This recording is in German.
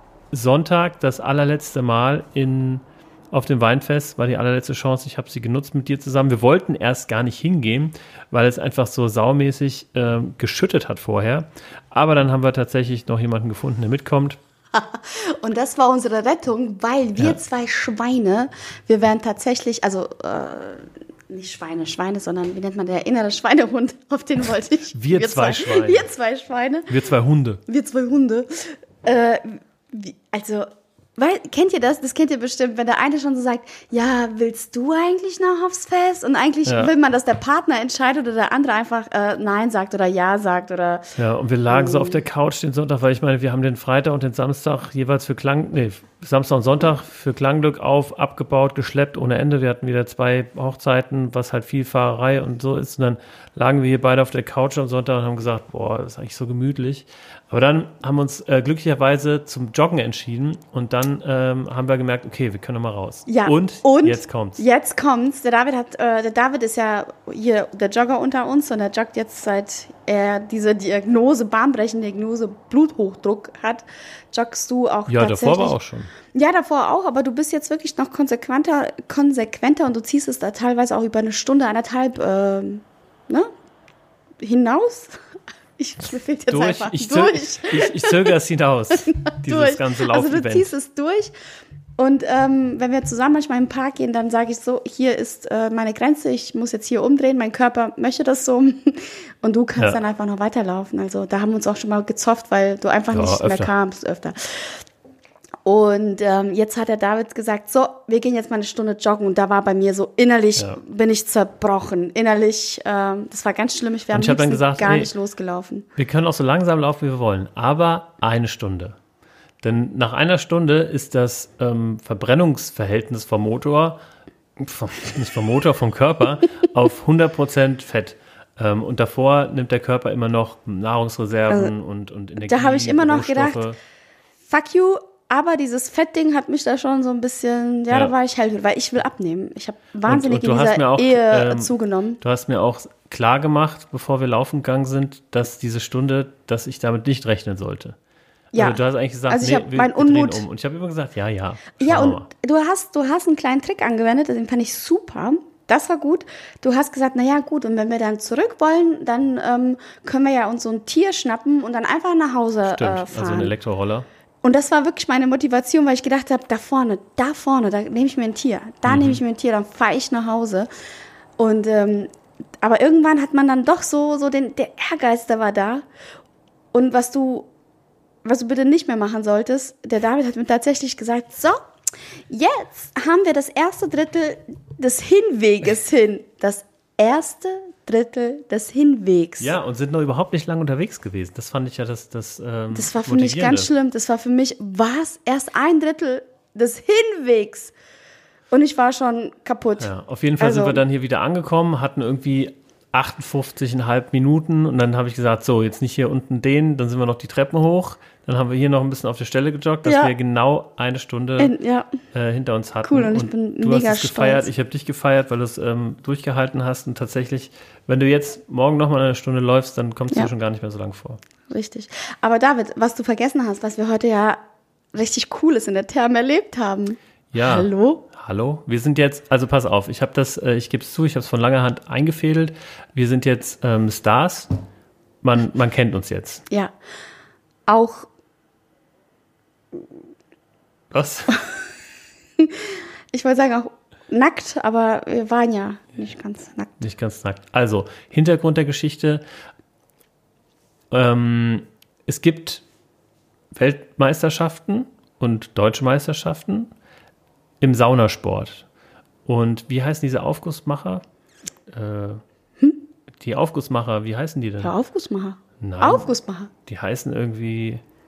Sonntag das allerletzte Mal in, auf dem Weinfest, war die allerletzte Chance. Ich habe sie genutzt mit dir zusammen. Wir wollten erst gar nicht hingehen, weil es einfach so saumäßig ähm, geschüttet hat vorher. Aber dann haben wir tatsächlich noch jemanden gefunden, der mitkommt. Und das war unsere Rettung, weil wir Ja. zwei Schweine, wir wären tatsächlich, also äh, nicht Schweine, Schweine, sondern wie nennt man der innere Schweinehund, auf den wollte ich. Wir zwei Schweine. Wir zwei Schweine, Wir zwei Hunde. wir zwei Hunde. Äh, wie, also, weil, kennt ihr das? Das kennt ihr bestimmt, wenn der eine schon so sagt, ja, willst du eigentlich noch aufs Fest? Und eigentlich Ja. will man, dass der Partner entscheidet oder der andere einfach äh, Nein sagt oder Ja sagt oder Ja, und wir lagen so auf der Couch den Sonntag, weil ich meine, wir haben den Freitag und den Samstag jeweils für Klang, nee, Samstag und Sonntag für Klangglück auf, abgebaut, geschleppt ohne Ende. Wir hatten wieder zwei Hochzeiten, was halt viel Fahrerei und so ist. Und dann lagen wir hier beide auf der Couch am Sonntag und haben gesagt, boah, das ist eigentlich so gemütlich. Aber dann haben wir uns äh, glücklicherweise zum Joggen entschieden und dann ähm, haben wir gemerkt, okay, wir können mal raus. Ja, und, und jetzt kommt's. Jetzt kommt's. Der David hat, äh, der David ist ja hier der Jogger unter uns und der joggt jetzt seit er diese Diagnose, bahnbrechende Diagnose Bluthochdruck hat, joggst du auch Ja, tatsächlich. davor war auch schon. Ja, davor auch, aber du bist jetzt wirklich noch konsequenter, konsequenter und du ziehst es da teilweise auch über eine Stunde, eineinhalb, ähm, ne? Hinaus. Ich mir fehlt jetzt Durch, einfach ich, durch. ich, ich zögere es hinaus, dieses durch. ganze Also du ziehst es durch. Und ähm, wenn wir zusammen manchmal im Park gehen, dann sage ich so, hier ist äh, meine Grenze, ich muss jetzt hier umdrehen, mein Körper möchte das so. Und du kannst Ja. dann einfach noch weiterlaufen. Also da haben wir uns auch schon mal gezofft, weil du einfach Ja, nicht mehr öfter. kamst öfter. Und ähm, jetzt hat der David gesagt, so, wir gehen jetzt mal eine Stunde joggen. Und da war bei mir so innerlich, Ja. bin ich zerbrochen. Innerlich, ähm, das war ganz schlimm. Ich wäre am liebsten gesagt, gar ey, nicht losgelaufen. Wir können auch so langsam laufen, wie wir wollen, aber eine Stunde. Denn nach einer Stunde ist das ähm, Verbrennungsverhältnis vom Motor, vom, nicht vom Motor, vom Körper, auf 100% Fett. Ähm, und davor nimmt der Körper immer noch Nahrungsreserven und, und Energie. Also, hab ich immer noch Rohstoffe. gedacht, Fuck you, aber dieses Fettding hat mich da schon so ein bisschen, ja, Ja. da war ich hellhörig, weil ich will abnehmen. Ich habe wahnsinnig und du in dieser auch, Ehe ähm, zugenommen. Du hast mir auch klar gemacht, bevor wir laufen gegangen sind, dass diese Stunde, dass ich damit nicht rechnen sollte. Ja. Also du hast eigentlich gesagt, Also ich nee, wir, drehen Unmut- um. Und ich habe immer gesagt, ja, ja. Ja, und mal. du hast, du hast einen kleinen Trick angewendet, den fand ich super. Das war gut. Du hast gesagt, na ja, gut, und wenn wir dann zurück wollen, dann ähm, können wir ja uns so ein Tier schnappen und dann einfach nach Hause Stimmt, äh, also ein fahren. Elektroroller. Und das war wirklich meine Motivation, weil ich gedacht habe, da vorne, da vorne, da nehme ich mir ein Tier. Da Mhm. nehme ich mir ein Tier, dann fahre ich nach Hause. Und ähm, aber irgendwann hat man dann doch so, so den, der Ehrgeiz, der war da. Und was du, was du bitte nicht mehr machen solltest, der David hat mir tatsächlich gesagt, so, jetzt haben wir das erste Drittel des Hinweges hin. Das erste Drittel des Hinwegs. Ja, und sind noch überhaupt nicht lange unterwegs gewesen. Das fand ich ja das das ähm, Das war für mich ganz schlimm. Das war für mich, was? Erst ein Drittel des Hinwegs. Und ich war schon kaputt. Ja, auf jeden Fall Also- sind wir dann hier wieder angekommen, hatten irgendwie 58,5 Minuten und dann habe ich gesagt, so, jetzt nicht hier unten den, dann sind wir noch die Treppen hoch, dann haben wir hier noch ein bisschen auf der Stelle gejoggt, dass Ja. wir genau eine Stunde In, ja, äh, hinter uns hatten. Cool, und ich bin du mega hast es gefeiert, stolz. ich habe dich gefeiert, weil du es ähm, durchgehalten hast und tatsächlich, wenn du jetzt morgen noch mal eine Stunde läufst, dann kommst du Ja. dir schon gar nicht mehr so lang vor. richtig. Aber David, was du vergessen hast, was wir heute ja richtig Cooles in der Therme erlebt haben. Ja. Hallo? Hallo, wir sind jetzt, also pass auf, ich habe das, äh, ich gebe es zu, ich habe es von langer Hand eingefädelt. Wir sind jetzt ähm, Stars. Man, man kennt uns jetzt. Ja. Auch, Was? ich wollte sagen, auch nackt, aber wir waren ja nicht ganz nackt. Nicht ganz nackt. Also, Hintergrund der Geschichte. Ähm, es gibt Weltmeisterschaften und deutsche Meisterschaften im Saunasport. Und wie heißen diese Aufgussmacher? Äh, Die Aufgussmacher, wie heißen die denn? Ja, Aufgussmacher. Nein. Aufgussmacher. Die heißen irgendwie